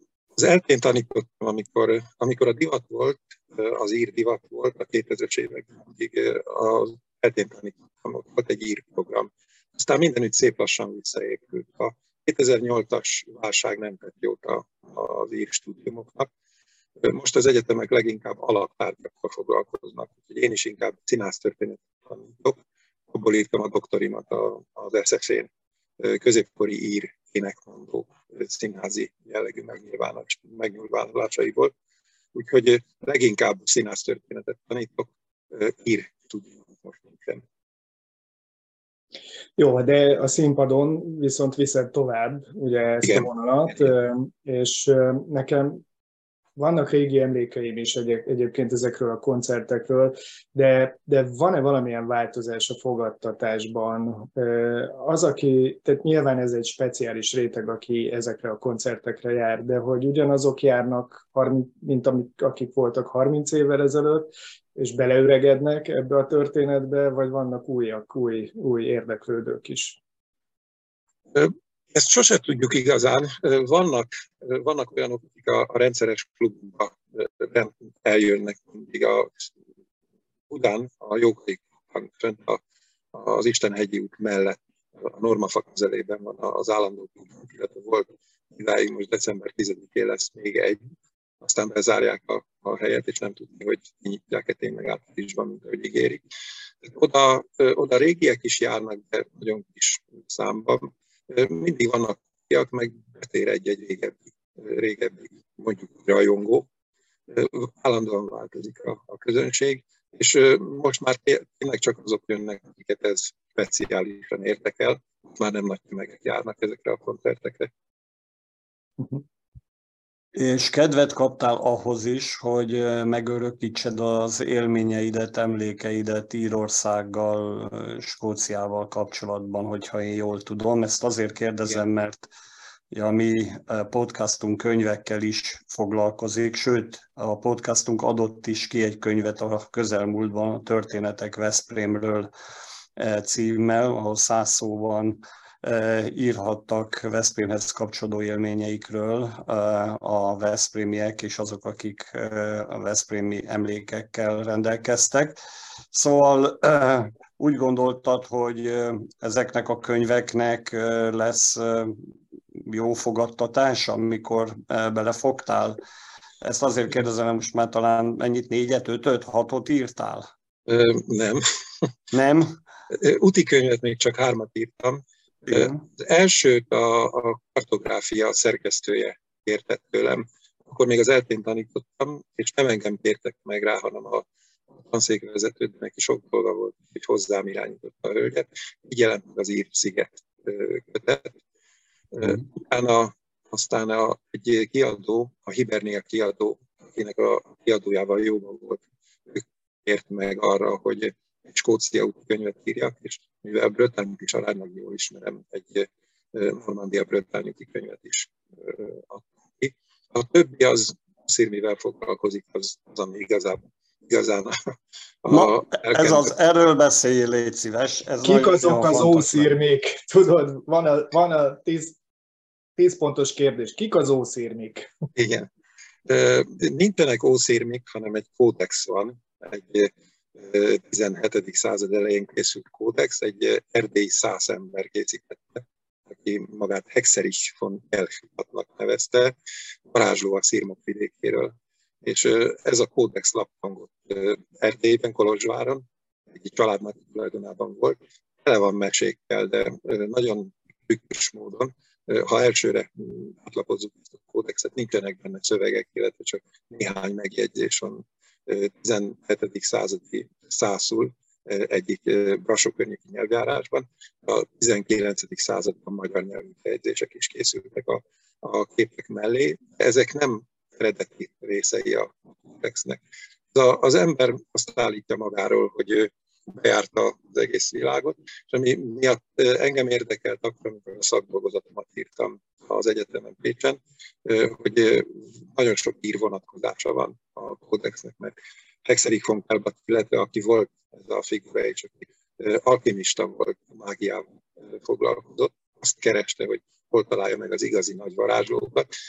Az eltén tanítottam, amikor, amikor a divat volt, az ír divat volt a 2000-es években, addig az eltén tanítottam, ott volt egy ír program. Aztán mindenütt szép lassan visszaépült. A 2008-as válság nem tett jót az ír stúdiumoknak, most az egyetemek leginkább alaktárgyakkal foglalkoznak, úgyhogy én is inkább színásztörténetet tanítok. Abból írtam a doktorimat az SFN, középkori ír énekmondó színházi jellegű megnyilvánulásaiból. Úgyhogy leginkább színásztörténetet tanítok, ír tudjuk most nincsen. Jó, de a színpadon viszont viszed tovább ugye ezt Igen. a vonalat, és nekem vannak régi emlékeim is egy, egyébként ezekről a koncertekről, de, de van-e valamilyen változás a fogadtatásban? Az, aki, tehát nyilván ez egy speciális réteg, aki ezekre a koncertekre jár, de hogy ugyanazok járnak, mint amik, akik voltak 30 évvel ezelőtt, és beleüregednek ebbe a történetbe, vagy vannak újak, új, új érdeklődők is? Ezt sose tudjuk igazán. Vannak, vannak olyanok, akik a, a rendszeres klubba eljönnek mindig a Budán, a Jókai fönt a, az Istenhegyi út mellett, a Normafak közelében van az állandó klub, illetve volt idáig most december 10-én lesz még egy, aztán bezárják a, a helyet, és nem tudni, hogy nyitják-e tényleg áprilisban, mint ahogy ígérik. Oda, oda régiek is járnak, de nagyon kis számban mindig vannak fiak, meg betér egy-egy régebbi, régebbi mondjuk rajongó, állandóan változik a, a közönség, és most már tényleg csak azok jönnek, akiket ez speciálisan érdekel, már nem nagy tömegek járnak ezekre a koncertekre. Uh-huh. És kedvet kaptál ahhoz is, hogy megörökítsed az élményeidet, emlékeidet Írországgal, Skóciával kapcsolatban, hogyha én jól tudom. Ezt azért kérdezem, mert a mi podcastunk könyvekkel is foglalkozik, sőt, a podcastunk adott is ki egy könyvet a közelmúltban, a Történetek Veszprémről címmel, ahol száz szóban írhattak Veszprémhez kapcsolódó élményeikről a Veszprémiek és azok, akik a Veszprémi emlékekkel rendelkeztek. Szóval úgy gondoltad, hogy ezeknek a könyveknek lesz jó fogadtatás, amikor belefogtál? Ezt azért kérdezem, most már talán mennyit, négyet, ötöt, hatot írtál? Nem. Nem? Úti könyvet még csak hármat írtam. Igen. Az elsőt a, a kartográfia szerkesztője kértett tőlem, akkor még az eltén tanítottam, és nem engem kértek meg rá, hanem a tanszékvezetőt, neki sok dolga volt, hogy hozzám irányította a hölgyet. Így jelent meg az Ír sziget kötet. Mm. Utána aztán a, egy kiadó, a Hibernia kiadó, akinek a kiadójával jóban volt, ő kért meg arra, hogy egy skócia úti könyvet írjak, és mivel Brötány családnak jól ismerem, egy Normandia Brötány úti könyvet is adtam ki. A többi az szírmivel foglalkozik, az, az ami igazából igazán a, a Na, ez az, erről beszélj, légy szíves. Ez Kik azok az ószírmék? Tudod, van a, van a tíz, tíz pontos kérdés. Kik az ószírmék? Igen. Nincsenek ószírmék, hanem egy kódex van, egy 17. század elején készült kódex, egy erdélyi száz ember készítette, aki magát Hexerich von Elchvatnak nevezte, varázsló a Szirmok vidékéről. És ez a kódex laphangott Erdélyben, Kolozsváron, egy családnak tulajdonában volt. Tele van mesékkel, de nagyon trükkös módon. Ha elsőre átlapozzuk ezt a kódexet, nincsenek benne szövegek, illetve csak néhány megjegyzés van 17. századi szászul egyik Brassó környéki nyelvjárásban. A 19. században magyar nyelvű fejezések is készültek a, a képek mellé. Ezek nem eredeti részei a komplexnek. Az ember azt állítja magáról, hogy ő bejárta az egész világot, és ami miatt engem érdekelt akkor, amikor a szakdolgozatomat írtam az egyetemen Pécsen, hogy nagyon sok ír vonatkozása van a kódexnek, mert Hexerik von Kelbat, illetve aki volt ez a figura, és aki alkimista volt, mágiával foglalkozott, azt kereste, hogy hol találja meg az igazi nagy varázslókat.